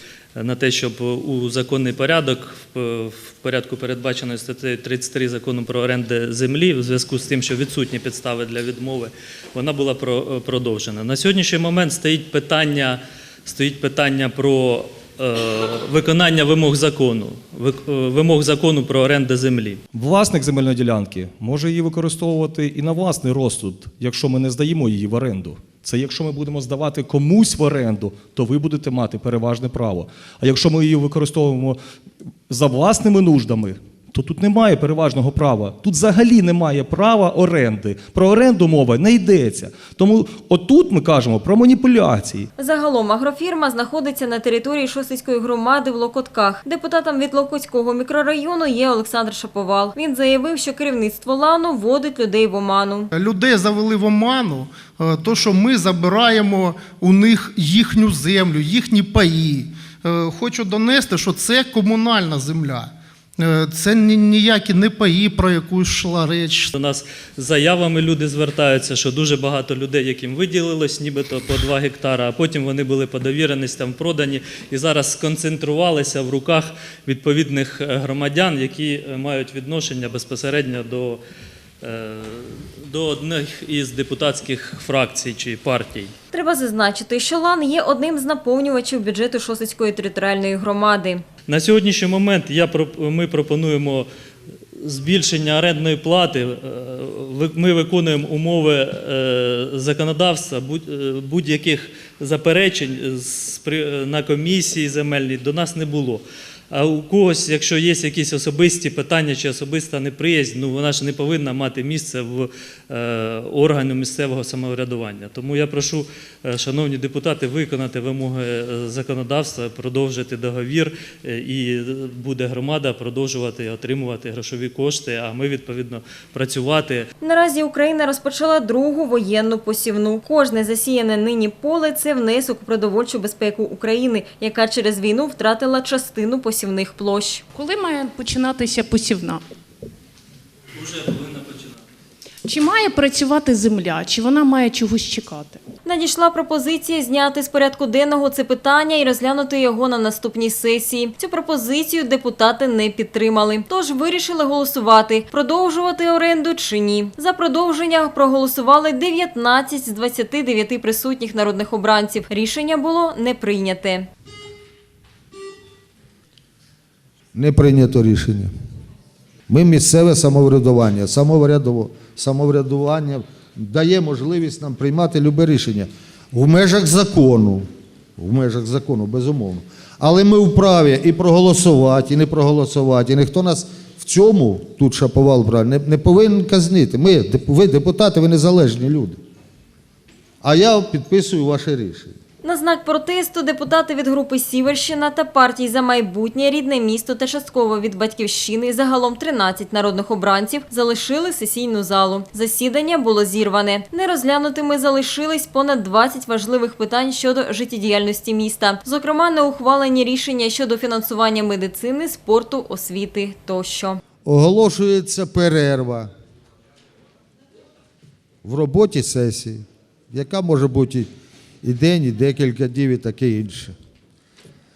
на те, щоб у законний порядок, в порядку передбаченої статтею 33 закону про оренди землі, в зв'язку з тим, що відсутні підстави для відмови, вона була про- продовжена. На сьогоднішній момент стоїть питання, стоїть питання про е, виконання вимог закону, е, вимог закону про оренди землі. Власник земельної ділянки може її використовувати і на власний розсуд, якщо ми не здаємо її в оренду. Це якщо ми будемо здавати комусь в оренду, то ви будете мати переважне право. А якщо ми її використовуємо за власними нуждами, то тут немає переважного права. Тут взагалі немає права оренди. Про оренду мова не йдеться. Тому отут ми кажемо про маніпуляції. Загалом агрофірма знаходиться на території Шосицької громади в Локотках. Депутатом від Локотського мікрорайону є Олександр Шаповал. Він заявив, що керівництво лану вводить людей в оману. Людей завели в оману, е, то що ми забираємо у них їхню землю, їхні паї. Е, Хочу донести, що це комунальна земля. Е, Це ніякі не паї, про яку йшла реч. До нас з заявами люди звертаються, що дуже багато людей, яким виділилось нібито по 2 гектара, а потім вони були по довіреностям продані і зараз сконцентрувалися в руках відповідних е, громадян, які е, мають відношення безпосередньо до, до одних із депутатських фракцій чи партій. Треба зазначити, що лан є одним з наповнювачів бюджету Шосицької територіальної громади. На сьогоднішній момент я, ми пропонуємо збільшення орендної плати. Е, Ми виконуємо умови е, законодавства, е, будь-яких заперечень на комісії земельній до нас не було. А у когось, якщо є якісь особисті питання чи особиста неприязнь, ну вона ж не повинна мати місце в е, органу місцевого самоврядування. Тому я прошу, е, шановні депутати, виконати вимоги е, законодавства, продовжити договір, і буде громада продовжувати отримувати грошові кошти. А ми відповідно працювати Наразі Україна розпочала другу воєнну посівну. Кожне засіяне нині поле це внесок у продовольчу безпеку України, яка через війну втратила частину посівних площ. Коли має починатися посівна? вже повинна починати. Чи має працювати земля, чи вона має чогось чекати? Надійшла пропозиція зняти з порядку денного це питання і розглянути його на наступній сесії. Цю пропозицію депутати не підтримали. Тож вирішили голосувати, продовжувати оренду чи ні. За продовження проголосували 19 з 29 присутніх народних обранців. Рішення було не прийняте. Не прийнято рішення. Ми місцеве самоврядування. Самоврядування дає можливість нам приймати любе рішення в межах закону. В межах закону, безумовно. Але ми вправі і проголосувати, і не проголосувати. І ніхто нас в цьому, тут шаповал правильно, не, не повинен казнити. Ми, ви депутати, ви незалежні люди. А я підписую ваше рішення. На знак протесту депутати від групи Сіверщина та партій за майбутнє рідне місто та частково від батьківщини загалом 13 народних обранців залишили сесійну залу. Засідання було зірване. Нерозглянутими залишились понад 20 важливих питань щодо життєдіяльності міста, зокрема, неухвалені рішення щодо фінансування медицини, спорту, освіти тощо. Оголошується перерва в роботі сесії, яка може бути і день, і декілька днів, і таке інше.